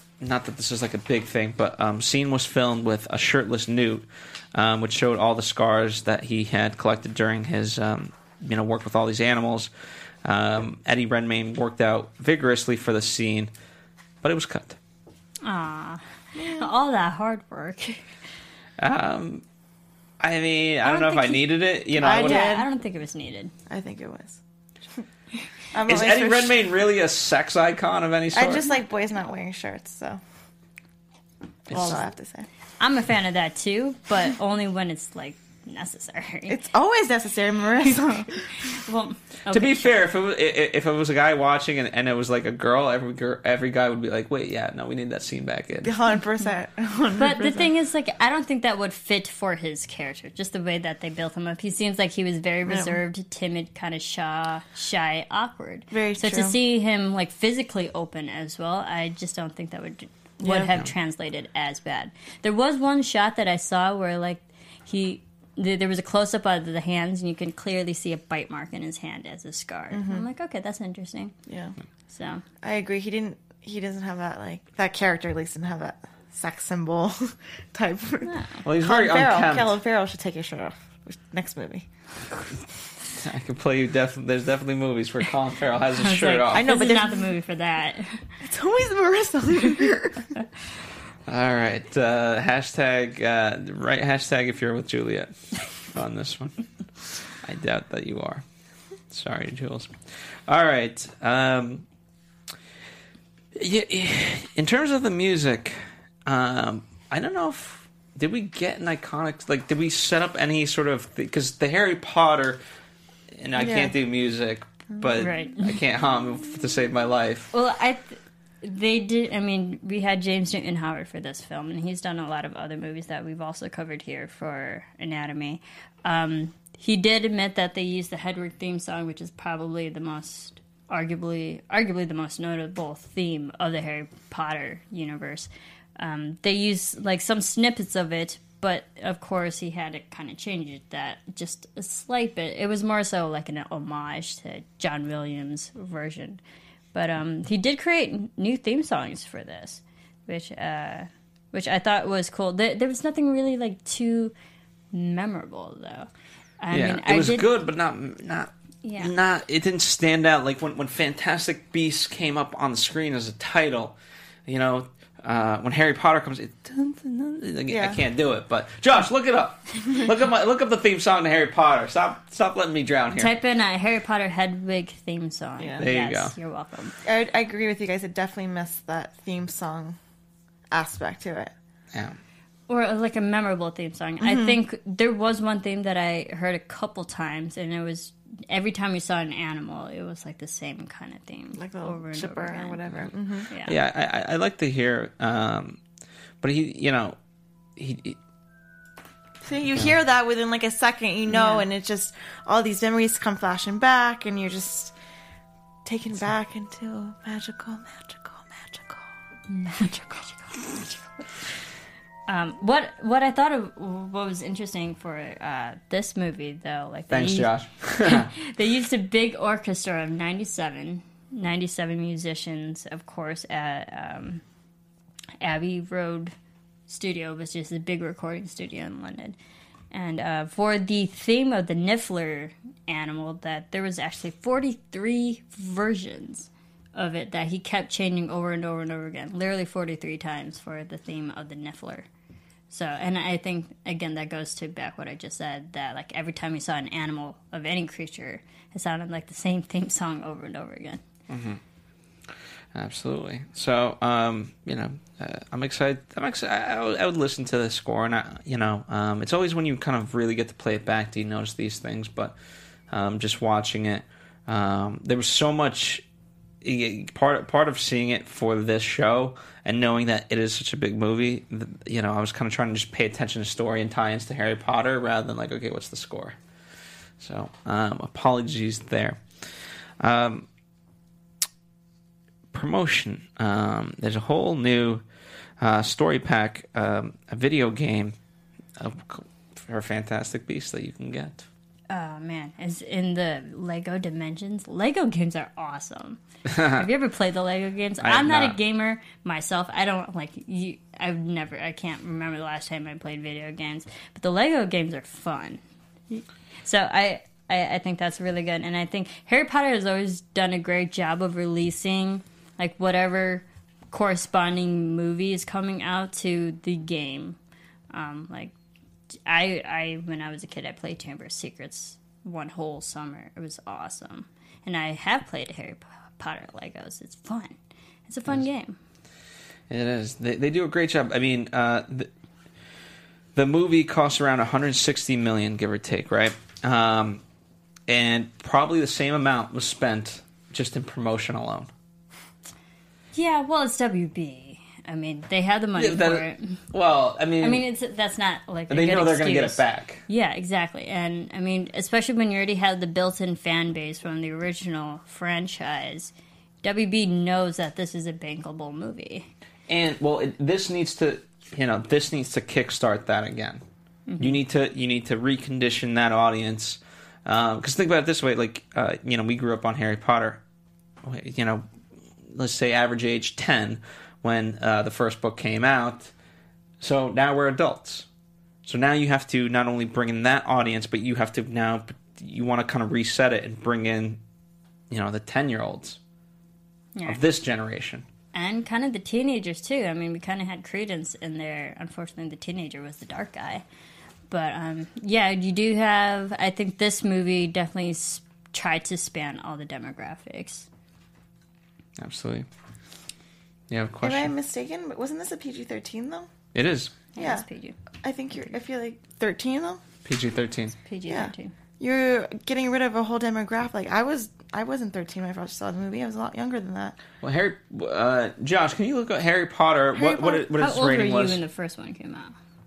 not that this is like a big thing, but um, scene was filmed with a shirtless Newt, um, which showed all the scars that he had collected during his you know work with all these animals. Eddie Redmayne worked out vigorously for the scene, but it was cut. Aw, all that hard work. Um, I mean, I, I don't, don't know if think I he- needed it. You know, I I did. I don't think it was needed. I think it was. I'm Is Eddie for- Redmayne really a sex icon of any sort? I just like boys not wearing shirts, so that's all I have to say. I'm a fan of that too, but only when it's like necessary. It's always necessary, Marissa. well, To be fair, if it was, i- i- if it was a guy watching and, and it was like a girl, every girl, every guy would be like, "Wait, yeah, no, we need that scene back in." Hundred percent. But the thing is, like, I don't think that would fit for his character. Just the way that they built him up, he seems like he was very reserved, timid, kind of shy, shy, awkward. Very so to see him like physically open as well, I just don't think that would would Yeah. have translated as bad. There was one shot that I saw where like he. Th- There was a close up of the hands, and you can clearly see a bite mark in his hand as a scar. Mm-hmm. I'm like, okay, that's interesting. yeah, So, I agree. He didn't. He doesn't have that like that character. At least didn't have that sex symbol type. Well, he's very Colin Farrell. unkempt. Colin Farrell should take his shirt off. Next movie. I can play you. Def- there's definitely movies where Colin Farrell has his shirt like, off. I know, this but is not the movie for that. It's always Marissa. All right, uh, hashtag uh, right hashtag if you're with Juliet on this one. I doubt that you are. Sorry, Jules. All right. Um, in terms of the music, um, I don't know if did we get an iconic like did we set up any sort of because the Harry Potter and I Yeah. can't do music, but Right. I can't hum to save my life. Well, I th- they did. I mean, we had James Newton Howard for this film, and he's done a lot of other movies that we've also covered here for Anatomy. Um, he did admit that they used the Hedwig theme song, which is probably the most, arguably, arguably the most notable theme of the Harry Potter universe. Um, they used like some snippets of it, but of course he had to kind of change it that just a slight bit. It was more so like an homage to John Williams' version. But um, he did create new theme songs for this, which uh, which I thought was cool. There, there was nothing really like too memorable though. I yeah, mean, it was did, good, but not not Yeah. not. It didn't stand out like when when Fantastic Beasts came up on the screen as a title. You know, uh, when Harry Potter comes, it, like, I Yeah. can't do it. But Josh, look it up. look up my look up the theme song to Harry Potter. Stop stop letting me drown here. Type in a Harry Potter Hedwig theme song. Yeah. There you yes, go. You're welcome. I, I agree with you guys. I definitely missed that theme song aspect to it. Yeah. Or like a memorable theme song. Mm-hmm. I think there was one theme that I heard a couple times, and it was every time we saw an animal, it was like the same kind of theme, Like the over and chipper over again. or whatever. hmm Yeah. Yeah, I, I, I like to hear, um, but he, you know, he, he So you hear that within like a second, you know, and it's just all these memories come flashing back, and you're just taken back into magical, magical, magical, magical, magical. Um, what what I thought of what was interesting for uh, this movie though, like thanks, used, Josh. they used a big orchestra of 97, 97 musicians, of course, at um, Abbey Road Studio, which is a big recording studio in London. And uh, for the theme of the Niffler animal, that there was actually forty three versions of it that he kept changing over and over and over again, literally forty three times for the theme of the Niffler. So, and I think again that goes to back what I just said that like every time you saw an animal of any creature, it sounded like the same theme song over and over again. Absolutely. So, um, you know, uh, I'm excited. I'm excited. I, would- I would listen to the score, and I, you know, um, it's always when you kind of really get to play it back do you notice these things. But um, just watching it, um, there was so much. Part part of seeing it for this show and knowing that it is such a big movie, you know, I was kind of trying to just pay attention to story and tie-ins to Harry Potter rather than like, okay, what's the score? So, um, apologies there. Um, promotion. Um, there's a whole new uh, story pack, um, a video game, her Fantastic Beasts that you can get. Oh man, is in the Lego Dimensions. Lego games are awesome. have you ever played the Lego games? I I'm not, not. a gamer myself. I don't like you. I've never. I can't remember the last time I played video games. But the Lego games are fun. So I, I, I think that's really good, and I think Harry Potter has always done a great job of releasing like whatever corresponding movie is coming out to the game. Um, like I, I when I was a kid, I played Chamber of Secrets one whole summer. It was awesome, and I have played Harry Potter Legos. It's fun. It's a fun game. It is. They, they do a great job. I mean, uh, the, the movie costs around 160 million, give or take, right? Um, and probably the same amount was spent just in promotion alone. Yeah, well, it's WB. I mean, they had the money Yeah, that- for it. Well, I mean, I mean, it's that's not like they know they're going to get it back. Yeah, exactly. And I mean, especially when you already have the built-in fan base from the original franchise, WB knows that this is a bankable movie. And well, it, this needs to, you know, this needs to kickstart that again. You need to, you need to recondition that audience. Because think about it this way: like, uh, you know, we grew up on Harry Potter. You know, let's say average age ten when uh, the first book came out. So now we're adults. So now you have to not only bring in that audience, but you have to now you want to kind of reset it and bring in, you know, the ten year olds Yeah. of this generation. and kind of the teenagers too. I mean, we kind of had Credence in there. Unfortunately, the teenager was the dark guy. But um, yeah, you do have. I think this movie definitely s- tried to span all the demographics. Absolutely. You have a Am I question? mistaken? Wasn't this a PG thirteen though? It is Yeah, It's PG. I think you're. I feel like thirteen though. PG thirteen. PG thirteen. Yeah. You're getting rid of a whole demographic. Like I was, I wasn't thirteen when I first saw the movie. I was a lot younger than that. Well, Harry, uh, Josh, can you look at Harry Potter? Harry what what, Potter- it, what How its old were you was? when the first one came out?